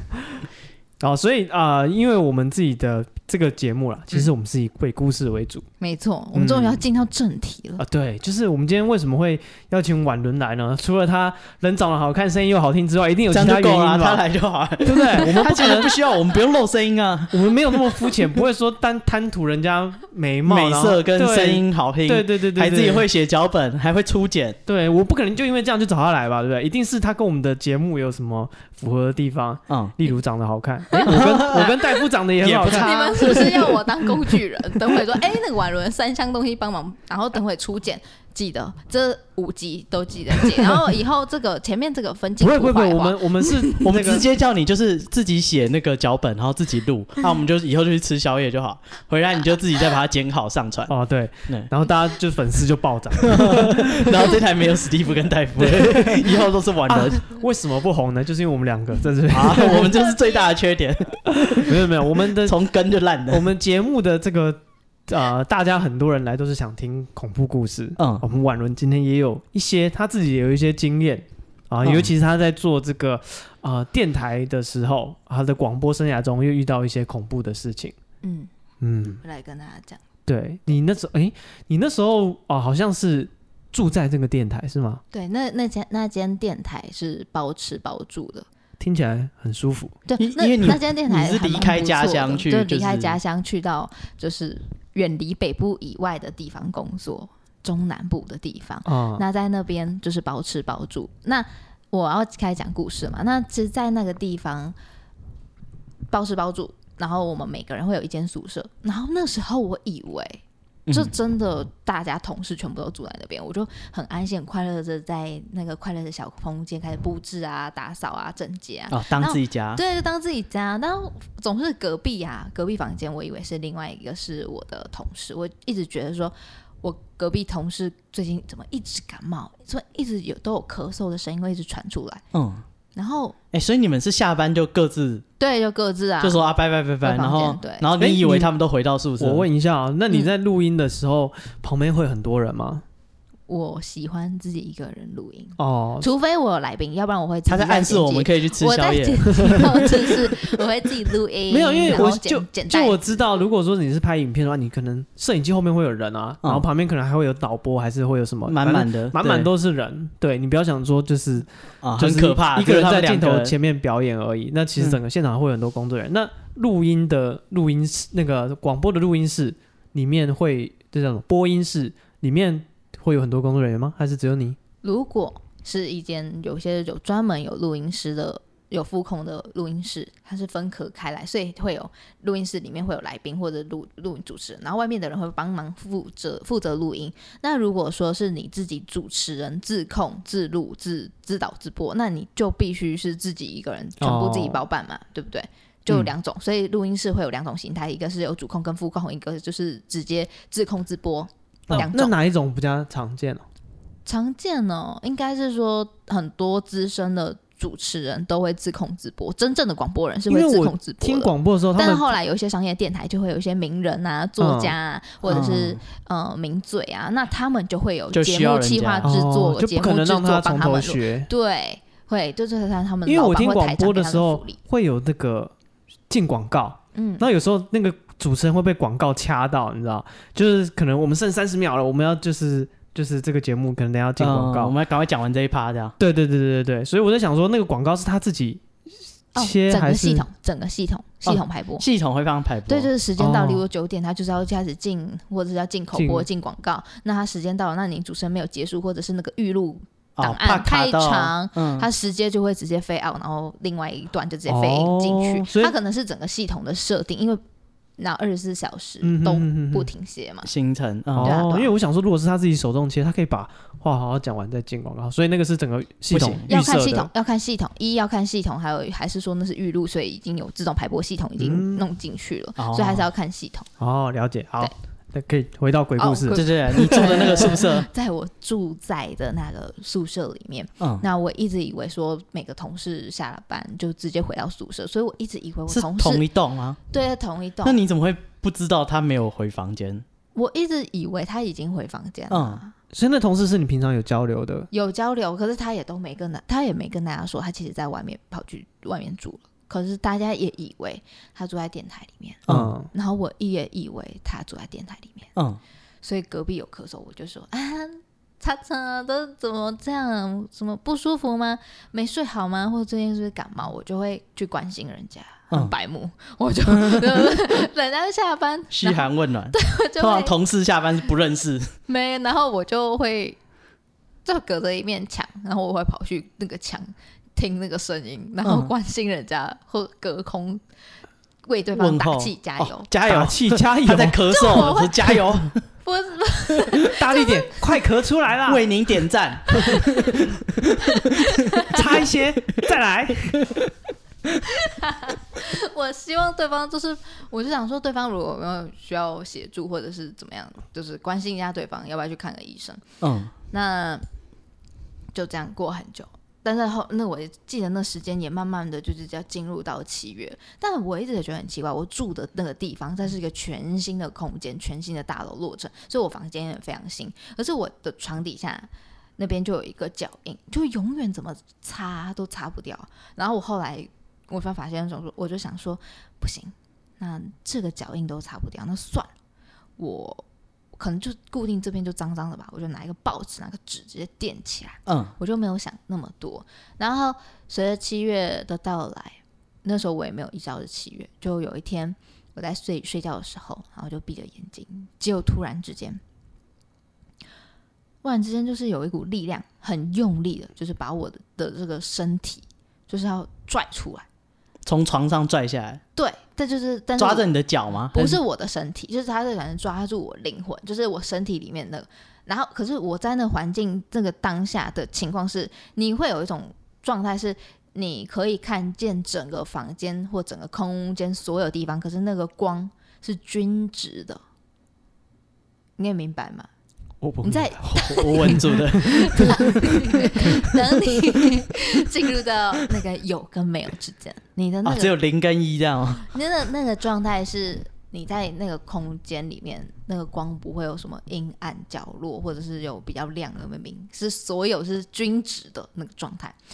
哦，所以啊、因为我们自己的这个节嗯目啦，其实我们是以鬼故事为主。没错，我们终于要进到正题了。啊，对，就是我们今天为什么会邀请婉伦来呢？ 除了她人长得好看，声音又好听之外，一定有这其样他就原够因了啊，吧？他来就好了。 对不对？我们他不其可实能，不需要，我们不用露声 音啊，我们没有那么肤 浅，不会说单贪图人家美貌、美然后色跟声，音好听，对对对对对，还自己对。会写脚本，还会初剪。对，我不可能就因为这样就找她来吧，对不对？一定是她跟我们的节目有什么符合的地方，嗯，例如长得好看。诶我跟 我跟戴夫长得也很 也好不看，你差们是不是要我当工具人？ 等会说，哎、那个婉伦三箱东西帮忙，然后等会初检记得这五集都记得记，然后以后这个前面这个分镜不会不会不会，图我画画们我们是 我们 那个，直接叫你就是自己写那个脚本，然后自己 录，那我们就以后就去吃宵夜就好，回来你就自己再把它剪好上 传 哦对对，然后大家就粉丝就暴 涨。然后这台没有史蒂夫跟戴 夫，以后都是玩人为什么不红呢？就是因为我们两个在这里，啊，我们这是最大的缺点， 没有没有，我们的从根就烂我的。们节目的这个呃，大家很多人来都是想听恐怖故事。嗯我们婉伦今天也有一些他自己也有一些经验啊，嗯尤其是他在做这个呃电台的时候，他的广播生涯中又遇到一些恐怖的事情。嗯，嗯，回来跟大家讲，对你那时候，诶，你那时候啊、好像是住在这个电台是吗？对，那那间那间电台是包吃包住的，听起来很舒服。对因，那因为你那间电台你是还蛮离开家不错的乡去对，就离开是家乡去到就是远离北部以外的地方工作，中南部的地方。啊、那在那边就是包吃包住。那我要开始讲故事嘛？那其实，在那个地方包吃包住，然后我们每个人会有一间宿舍。然后那时候我以为，就嗯真的大家同事全部都住在那边，我就很安心、很快乐的在那个快乐的小空间开始布置啊、打扫啊、整洁啊。啊，当自己家，对，就当自己家，但总是隔壁啊，隔壁房间，我以为是另外一个是我的同事，我一直觉得说，我隔壁同事最近怎么一直感冒，所以一直有都有咳嗽的声音会一直传出来，嗯，然后哎，所以你们是下班就各自对，就各自啊，就说啊拜拜拜拜，回房间然后对然后诶你以为你他们都回到宿舍？我问一下啊，那你嗯在录音的时候、旁边会很多人吗？我喜欢自己一个人录音，哦，除非我有来宾，要不然我会自己他在暗示我们可以去吃我宵在夜剪，辑后就是我会自己录 音，没有，因为然后我剪就剪就带我知道，如果说你是拍影片的话，你可能摄影机后面会有人啊，嗯然后旁边可能还会有导播，还是会有什么，满反正满的满满对都是人。对你不要想说就是啊，就很是可怕，一个人在镜就是他们两头个嗯前面表演而已。那其实整个现场会有很多工作人员。那录音的录音室，那个广播的录音室里面会就这种播音室里面会有很多工作人员吗？还是只有你？如果是一间有些有专门有录音师的、有副控的录音室，它是分隔开来，所以会有录音室里面会有来宾或者录录音主持人，然后外面的人会帮忙负责负责录音。那如果说是你自己主持人自控、自录、自自导自播，那你就必须是自己一个人全部自己包办嘛，对不对？就有两种，所以录音室会有两种形态，一个是有主控跟副控，一个就是直接自控自播。哦两种那哪一种比较常见啊呢？常见哦，应该是说很多资深的主持人都会自控直播，真正的广播人是因会为自我控直播听的。广播的时候，他但们后来有一些商业电台就会有一些名人啊、作家啊，或者是、嗯呃名嘴啊，那他们就会有就需节要目人家企划哦制作、就节不可目能制让作帮从他头们录，学。对，会就是让他们因为老我板听或广台长播给的他时们候福利会有那个进广告，嗯，那有时候那个主持人会被广告掐到，你知道，就是可能我们剩三十秒了，我们要就是就是这个节目可能等一下要进广嗯告哦我，们要赶快讲完这一趴，这样对对对对对对，所以我在想说那个广告是他自己哦，切整还个是系统，整个系统系统排播，系统会帮他排播。对，就是时间到，哦例如九点，他就是要开始进，或者是要进口播、进广告。那他时间到了，那你主持人没有结束，或者是那个预录，档啊，案怕卡太到长嗯，他直接就会直接飞 out，然后另外一段就直接飞进哦去。所以他可能是整个系统的设定，因为那二十四小时嗯都嗯嗯嗯不停歇嘛。行程嗯对啊哦对，啊因为我想说如果是他自己手动切，他可以把话好好讲完再进广告，所以那个是整个系统不行预要看设系统的，，要看系统，一要看系统，还有还是说那是预录，所以已经有自动排播系统已嗯经弄进去了，哦所以还是要看系统。哦，了解，好对，那可以回到鬼故事哦对鬼对， 对你住的那个宿舍，在我住在的那个宿舍里面，嗯，那我一直以为说每个同事下了班就直接回到宿舍，所以我一直以为我是同同事一栋吗？对同一栋那，你怎么会不知道他没有回房间？我一直以为他已经回房间了，嗯所以那同事是你平常有交流的有交流，可是他也都没跟大，他也没跟大家说他其实在外面跑去外面住了，可是大家也以为他住在电台里面，嗯嗯然后我也以为他住在电台里面，嗯，所以隔壁有咳嗽，我就说啊。叉叉都怎么这样？怎么不舒服吗？没睡好吗？或者最近是不是感冒？我就会去关心人家，很嗯白目，我就人家下班，嘘然后寒问暖。就啊通会常同事下班是不认识，没，然后我就会就隔着一面墙，然后我会跑去那个墙听那个声音，然后嗯关心人家、或隔空为对方问打候气加油哦。加油打！气加油他，在咳就我嗽，会说加 油，不是，大力点，快咳出来啦，为您点 赞。差一些，再来。我希望对方就是，我就想说，对方如果有没有需要协助或者是怎么样，就是关心一下对方，要不要去看个医生？嗯，那就这样过很久。但是后那我记得那时间也慢慢的就是要进入到七月，但我一直也觉得很奇怪，我住的那个地方它是一个全新的空间，全新的大楼落成，所以我房间也非常新，可是我的床底下那边就有一个脚印，就永远怎么擦都擦不掉。然后我后来我发发现总说，我就想说不行，那这个脚印都擦不掉，那算了，我可能就固定这边就脏脏的吧，我就拿一个报纸，拿个纸直接垫起来。嗯，我就没有想那么多。然后随着七月的到来，那时候我也没有意识到是七月，就有一天我在睡睡觉的时候，然后就闭着眼睛，结果突然之间，突然之间就是有一股力量很用力的，就是把我的的这个身体就是要拽出来。从床上拽下来，对，但就是但是抓我着你的脚吗？不是我的身体，就是他是可能抓住我灵魂，就是我身体里面那个。然后，可是我在那环境那个当下的情况是，你会有一种状态是。你可以看见整个房间或整个空间所有地方，可是那个光是均值的，你也明白吗？我不你在 我我稳住的， 等你 进入到那个有跟没有之间，你的那啊，个只有零跟一这样哦。 那个那个状态是你在那个空间里面，那个光不会有什么阴暗角落，或者是有比较亮的明，是所有是均值的那个状态。